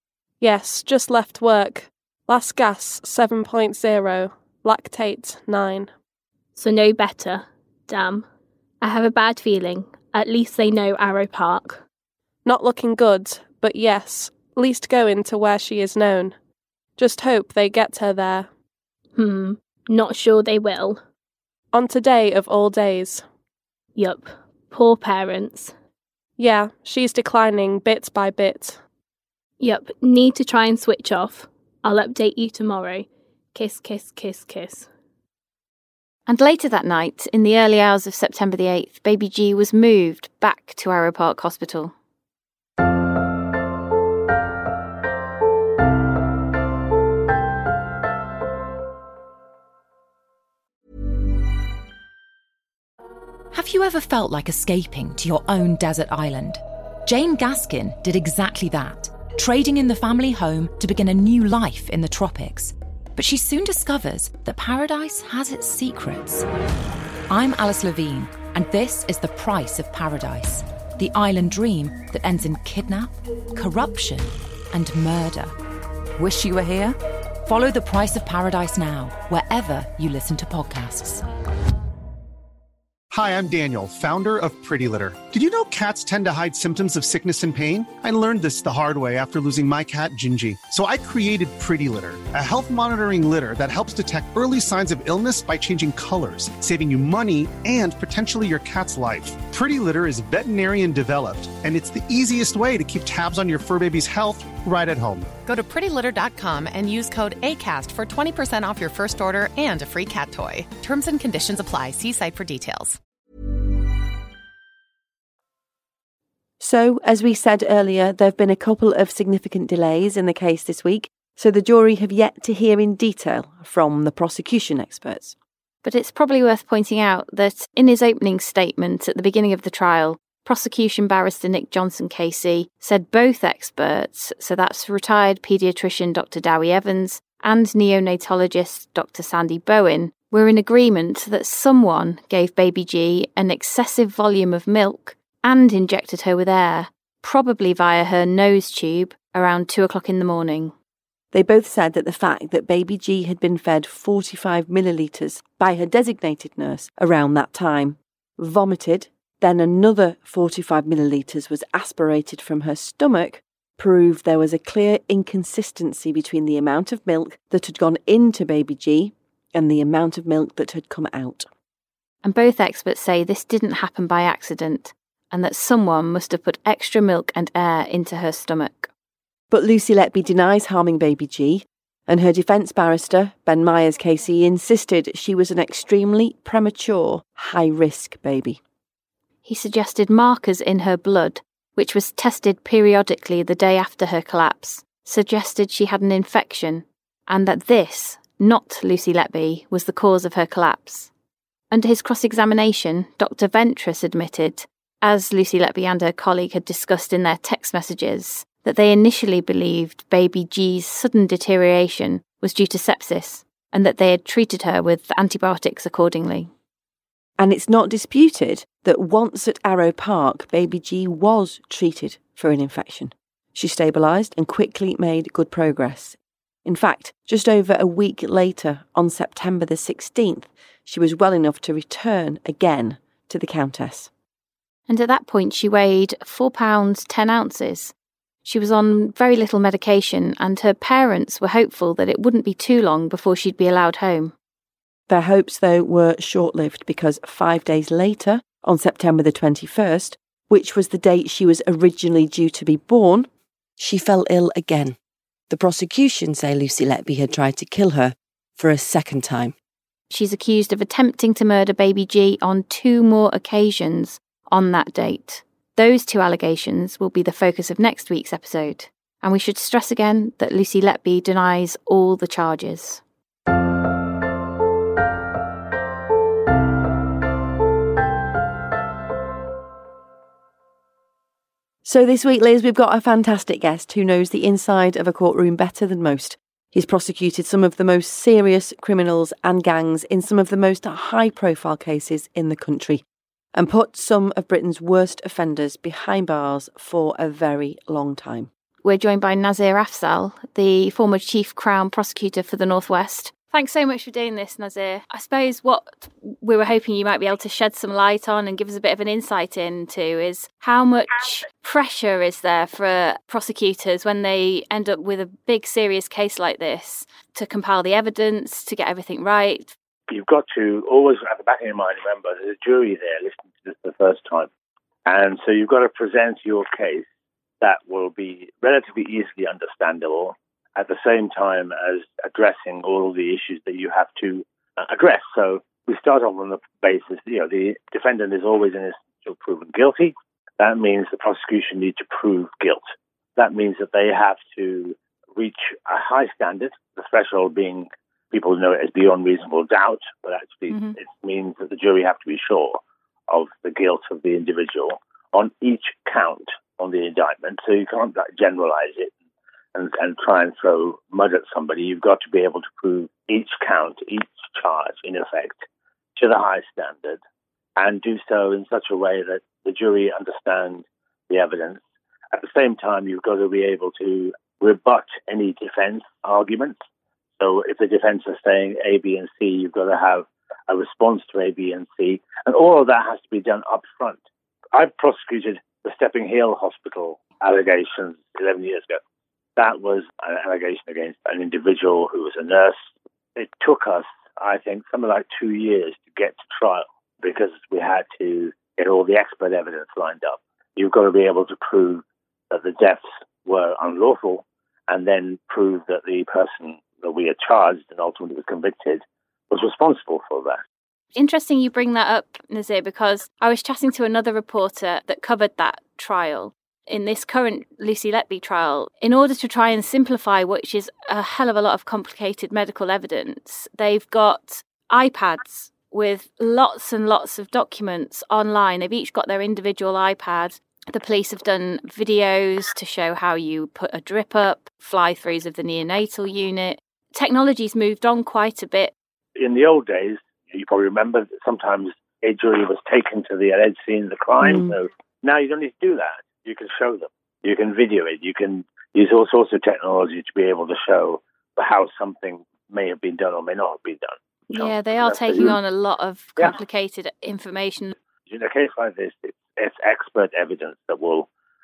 Yes, just left work. Last gas 7.0, lactate 9. So no better. Damn. I have a bad feeling. At least they know Arrowe Park. Not looking good, but yes, least going to where she is known. Just hope they get her there. Hmm, not sure they will. On today of all days. Yup, poor parents. Yeah, she's declining bit by bit. Yup, need to try and switch off. I'll update you tomorrow. Kiss, kiss, kiss, kiss. And later that night, in the early hours of September the 8th, baby G was moved back to Arrowe Park Hospital. Have you ever felt like escaping to your own desert island? Jane Gaskin did exactly that, trading in the family home to begin a new life in the tropics. But she soon discovers that paradise has its secrets. I'm Alice Levine, and this is The Price of Paradise the island dream that ends in kidnap, corruption, and murder. Wish you were here? Follow The Price of Paradise now, wherever you listen to podcasts. Hi, I'm Daniel, founder of Pretty Litter. Did you know cats tend to hide symptoms of sickness and pain? I learned this the hard way after losing my cat, Gingy. So I created Pretty Litter, a health monitoring litter that helps detect early signs of illness by changing colors, saving you money and potentially your cat's life. Pretty Litter is veterinarian developed, and it's the easiest way to keep tabs on your fur baby's health right at home. Go to prettylitter.com and use code ACAST for 20% off your first order and a free cat toy. Terms and conditions apply. See site for details. So, as we said earlier, there have been a couple of significant delays in the case this week, so the jury have yet to hear in detail from the prosecution experts. But it's probably worth pointing out that in his opening statement at the beginning of the trial, prosecution barrister Nick Johnson KC said both experts, so that's retired paediatrician Dr. Dewi Evans and neonatologist Dr. Sandie Bohin, were in agreement that someone gave baby G an excessive volume of milk and injected her with air probably via her nose tube around two o'clock in the morning. They both said that the fact that baby G had been fed 45 millilitres by her designated nurse around that time, vomited, then another 45 millilitres was aspirated from her stomach, proved there was a clear inconsistency between the amount of milk that had gone into baby G and the amount of milk that had come out. And both experts say this didn't happen by accident and that someone must have put extra milk and air into her stomach. But Lucy Letby denies harming baby G, and her defence barrister, Ben Myers KC, insisted she was an extremely premature, high risk baby. He suggested markers in her blood, which was tested periodically the day after her collapse, suggested she had an infection, and that this, not Lucy Letby, was the cause of her collapse. Under his cross examination, Dr. Ventress admitted, as Lucy Letby and her colleague had discussed in their text messages, that they initially believed baby G's sudden deterioration was due to sepsis and that they had treated her with antibiotics accordingly. And it's not disputed that once at Arrowe Park, baby G was treated for an infection. She stabilised and quickly made good progress. In fact, just over a week later, on September the 16th, she was well enough to return again to the Countess. And at that point, she weighed four pounds ten ounces, she was on very little medication, and her parents were hopeful that it wouldn't be too long before she'd be allowed home. Their hopes, though, were short lived because five days later, on September the 21st, which was the date she was originally due to be born, she fell ill again. The prosecution say Lucy Letby had tried to kill her for a second time. She's accused of attempting to murder baby G on two more occasions on that date. Those two allegations will be the focus of next week's episode, and we should stress again that Lucy Letby denies all the charges. So, this week, Liz, we've got a fantastic guest who knows the inside of a courtroom better than most. He's prosecuted some of the most serious criminals and gangs in some of the most high profile cases in the country and put some of Britain's worst offenders behind bars for a very long time. We're joined by Nazir Afzal, the former Chief Crown Prosecutor for the Northwest. Thanks so much for doing this, Nazir. I suppose what we were hoping you might be able to shed some light on and give us a bit of an insight into is how much pressure is there for prosecutors when they end up with a big, serious case like this to compile the evidence, to get everything right, you've got to always, at the back of your mind, remember there's a jury there listening to this the first time. And so you've got to present your case that will be relatively easily understandable at the same time as addressing all the issues that you have to uh, address. So we start off on the basis, you know, the defendant is always innocent until proven guilty. That means the prosecution need to prove guilt. That means that they have to reach a high standard, the threshold being people know it as beyond reasonable doubt, but actually mm-hmm. it means that the jury have to be sure of the guilt of the individual on each count on the indictment. So you can't like, generalize it and, and try and throw mud at somebody. You've got to be able to prove each count, each charge, in effect, to the high standard and do so in such a way that the jury understand the evidence. At the same time, you've got to be able to rebut any defense arguments so if the defense is saying A, B, and C, you've got to have a response to A, B, and C. And all of that has to be done up front. I've prosecuted the Stepping Hill Hospital allegations 11 years ago. That was an allegation against an individual who was a nurse. It took us, I think, something like two years to get to trial because we had to get all the expert evidence lined up. You've got to be able to prove that the deaths were unlawful and then prove that the person that we are charged and ultimately was convicted was responsible for that. Interesting you bring that up, Nazir, because I was chatting to another reporter that covered that trial in this current Lucy Letby trial, in order to try and simplify, which is a hell of a lot of complicated medical evidence, they've got iPads with lots and lots of documents online. They've each got their individual iPad. The police have done videos to show how you put a drip up, fly throughs of the neonatal unit, technology's moved on quite a bit. In the old days, you probably remember that sometimes a jury was taken to the alleged scene of the crime. Mm. So now you don't need to do that. you can show them. You can video it. You can use all sorts of technology to be able to show how something may have been done or may not have been done. Yeah, they are taking on a lot of complicated information. In a case like this, it's, it's expert evidence that will